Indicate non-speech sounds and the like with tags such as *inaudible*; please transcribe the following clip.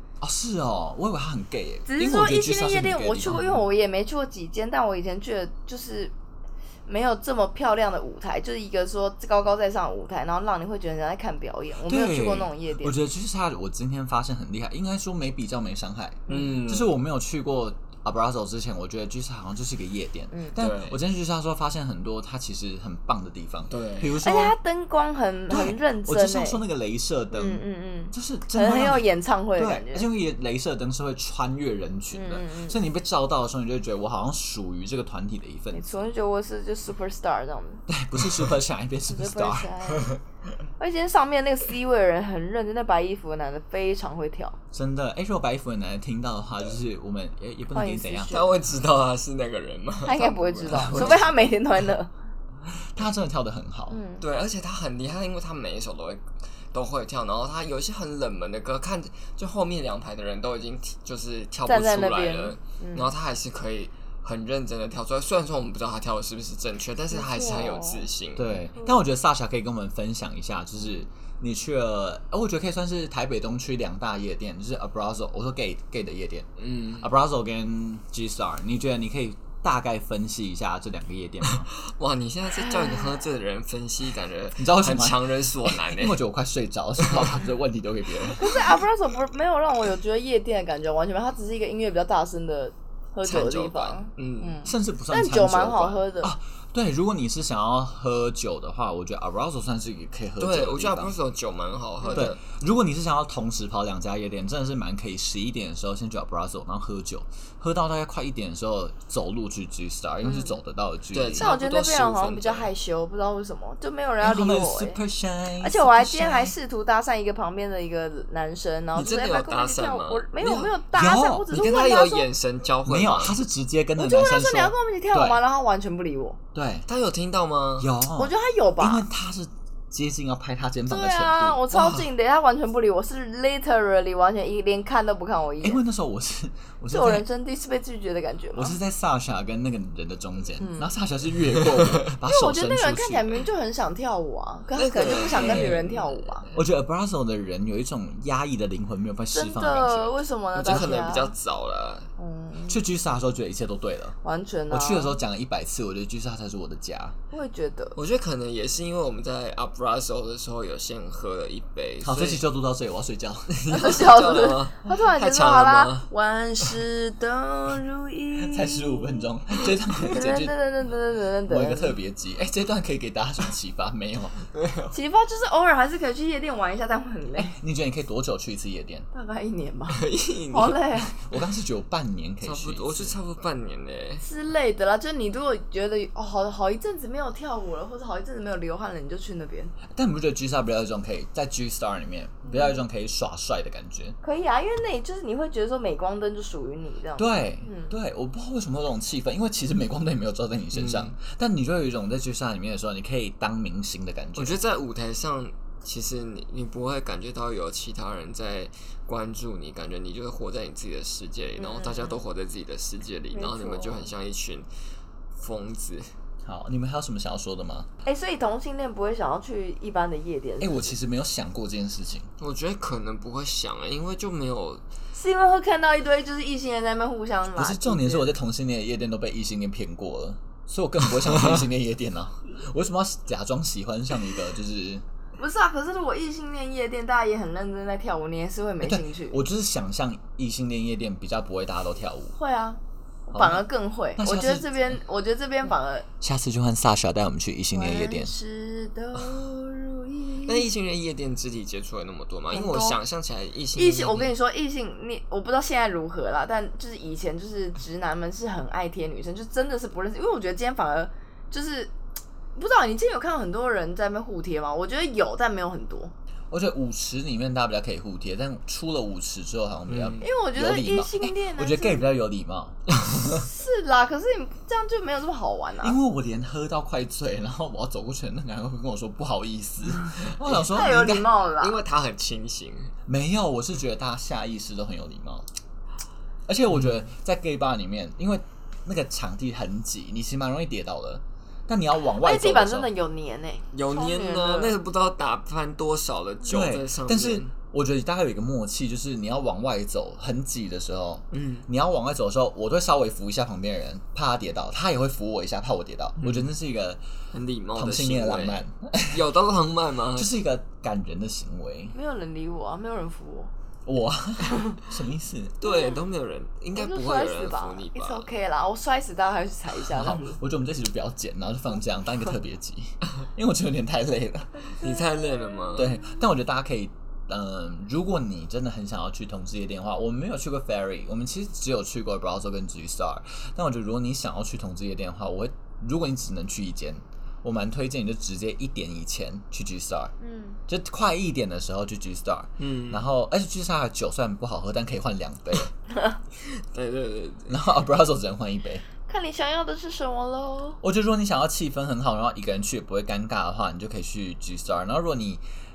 哦，是哦，我以为他很 gay 耶。只因是为我觉得说异性 G-Star 恋是夜很 gay 的店地我去过，方因为我也没去过几间，但我以前去的就是没有这么漂亮的舞台，就是一个说高高在上的舞台，然后让你会觉得人家在看表演。我没有对去过那种夜店我，觉得 G Star 我今天发现很厉害，应该说没比较没伤害。嗯，就是我没有去过 Abrazo 之前，我觉得 G Star 好像就是一个夜店。嗯但对我今天去 G Star 的时候发现很多它其实很棒的地方，对比如说而且它灯光很很认我真就诶、像说那个镭射灯，嗯嗯嗯，就是真的很很会让有你演唱会的感对，觉而。且因为镭射灯是会穿越人群的，嗯嗯嗯所以你被照到的时候，你就会觉得我好像属于这个团体的一没份子，错，我就觉得我是就 super star 这样子。 *laughs* 不是 super shy 变 super star。而且上面那个 C 位的人很认真，那白衣服的男的非常会跳。真的，哎，如果白衣服的男的听到的话，就是我们也也不能欢给迎你怎私样，讯他会知道他是那个人吗？他应该不会知 *laughs* 道，除非他每天都在那。他真的跳得很好，嗯，对，而且他很厉害，因为他每一首都会都会跳，然后他有一些很冷门的歌，看就后面两排的人都已经就是跳不站出在来那边了，嗯然后他还是可以很认真的跳出来。虽然说我们不知道他跳的是不是正确，但是他还是很有自信。，对。嗯但我觉得萨莎可以跟我们分享一下，就是你去了，呃我觉得可以算是台北东区两大夜店，就是 Abrazo，我说 gay gay 的夜店嗯， ，Abrazo 跟 G Star，你觉得你可以大概分析一下这两个夜店 *laughs* 吗？哇，你现在在叫一个喝醉的人分析，感觉你知道为什很么吗强人所难因欸为我呢。觉得我快睡着，所以我把这个问题丢给别人。啊不是 Abrazo 不是没有让我有觉得夜店的感觉，完全没有，它只是一个音乐比较大声的 *laughs* 喝酒的地方馆。，嗯，嗯，甚至不算但餐酒蛮馆好喝的，啊。对，如果你是想要喝酒的话，我觉得 Abrazo 算是一个可以喝酒的地对，方。我觉得 Bruce 的酒蛮好喝对的。，如果你是想要同时跑两家夜店，真的是蛮可以。十一点的时候先去 Abrazo，然后喝酒，喝到大概快一点的时候走路去 G Star，因为是嗯走得到的距离。对但我觉得那边人好像比较差不多15分钟害羞，不知道为什么就没有人要然后理他们我、欸。 Super Shine，而且我还 Super 今天还 Shine 试图搭讪一个旁边的一个男生，然后你就真说：“哎，的快有跟我搭一起跳讪舞。吗我”没你有有没有搭讪，有我只你是跟问他有说，眼神交汇吗，没有，啊他是直接跟那我个就男问他生说：“你要跟我们一起跳舞吗？”然后他完全不理我。对， *laughs* 他有听到吗？有，我觉得他有哦因为吧。他是接近要拍他肩膀对的程度。啊，我超近的，他完全不理我，是 literally 完全一连看都不看我一因眼为，那时候我是我是是我在人生第一次被拒绝的感觉吗？我是在 Sasha 跟那个人的中间，嗯然后 Sasha 是越过 *laughs* 我，把因为手我觉伸出去。得那个人看起来明明就很想跳舞 *laughs* 啊，可他可能就不想跟女人跳舞啊吧？我觉得 Abrazo 的人有一种压抑的灵魂没有被释真放的感的，觉。为什么呢？ *laughs* 我觉大得可能家比较早了。嗯，去 G 莎的时候觉得一切都对了，完全啊。我去的时候，讲了一百次，我觉得 G 莎才是我的家。我也觉得， *laughs* 我觉得可能也是因为我们在 Abrazo 的时候有先喝了一杯，好，所这以 *laughs* 期就录到这里，我要睡觉。笑叫死了！吗？他突然太间说长好了啦吗，万事都如意。才十五分钟，这段可以噔解噔噔决噔噔噔某一个噔特噔。别集。哎、这段可以给大家什么启发？没有。启发就是偶尔还是可以去夜店玩一下，但我很累， *laughs* 你觉得你可以多久去一次夜店？大概一年吧，一年 *laughs* 好累啊。我刚是觉得我半年可以差不多，我是差不多半年欸嘞。之类的啦。就你如果觉得哦，好好一阵子没有跳舞了，或者好一阵子没有流汗了，你就去那边。但你不觉得 G Star 比较有一种可以在 G Star 里面比较有一种可以耍帅的感觉？可以啊，因为那里就是你会觉得说镁光灯就属于你这样。对，嗯对，我不知道为什么会有这种气氛，因为其实镁光灯也没有照在你身嗯上，但你就有一种在 G Star 里面的时候，你可以当明星的感觉。我觉得在舞台上，其实你你不会感觉到有其他人在关注你，感觉你就是活在你自己的世界里，然后大家都活在自己的世界里，嗯没然后你们错就很像一群疯子。好，你们还有什么想要说的吗？嗯哎、所以同性恋不会想要去一般的夜店，哎、我其实没有想过这件事情。我觉得可能不会想、欸，因为就没有是因为会看到一堆就是异性恋在那边互相拉。不是重点是我在同性恋的夜店都被异性恋骗过了，所以我更不会想去异性恋夜店了、 *laughs* 我为什么要假装喜欢上一个就是？不是啊，可是如果异性恋夜店大家也很认真在跳舞，你也是会没兴趣。哎我就是想象异性恋夜店比较不会大家都跳舞。会啊，我好反而更会。那下我次觉得这边，我觉得这边反而。下次就换萨莎带我们去异性恋夜万店。事都如意那异性恋夜店肢体接触有那么多嘛？因为很我多想象起来异性异恋性，我跟你说，异性你我不知道现在如何啦，但就是以前就是直男们是很爱贴女生，就真的是不认识，因为我觉得今天反而就是不知道你今天有看到很多人在那边互贴吗？我觉得有，但没有很多，我觉得舞池里面大家比较可以互贴，但出了舞池之后好像比较嗯因为我觉有得礼异貌。性恋、欸男我觉得 gay 生比较有礼貌，是啦，可是你这样就没有这么好玩啊因。为我连喝到快醉，然后我要走过去，那男人会跟我说不好意 *laughs* 思。我想说，太有你应礼该貌了因啦！为他很清醒，没有，我是觉得大家下意识都很有礼貌，而且我觉得在 gay bar 里面，因为那个场地很挤，你其实蛮容易跌倒的。但你要往外那走哎地板时真候的有粘呢、欸有粘呢，超黏的那个不知道打翻多少的酒在对上面。，但是我觉得大家有一个默契，就是你要往外走，很挤的时候，嗯，你要往外走的时候，我都会稍微扶一下旁边的人，怕他跌倒，他也会扶我一下，怕我跌倒。嗯我觉得那是一个很礼哦貌同的性行为恋，的浪漫，有到浪漫吗？就是一个感人的行为。没有人理我啊，没有人扶我，我 *laughs* 什么意思？对，都没有人，应该我不就会有摔死人扶吧你，It's 吧？ OK 啦，我摔死大家还去踩一 *laughs* 下，好这样子，我觉得我们这期就不要剪，然后就放这样当一个特别集，因为我觉得有点太累了。你太累了吗？，对，但我觉得大家可以，嗯、如果你真的很想要去同志夜店的话，我们没有去过 Ferry，我们其实只有去过 Browser 跟 G Star。但我觉得如果你想要去同志夜店的话，我会，如果你只能去一间，我蛮推荐你就直接一点以前去 G Star，嗯，就快一点的时候去 G Star。嗯，然后，而且 G Star 的酒虽然不好喝，但可以换两杯，哎对对对对，然后 Abrazo 只能换一杯。看你想要的是什么喽。我觉得如果你想要气氛很好，然后一个人去也不会尴尬的话，你就可以去 G Star。然后如果你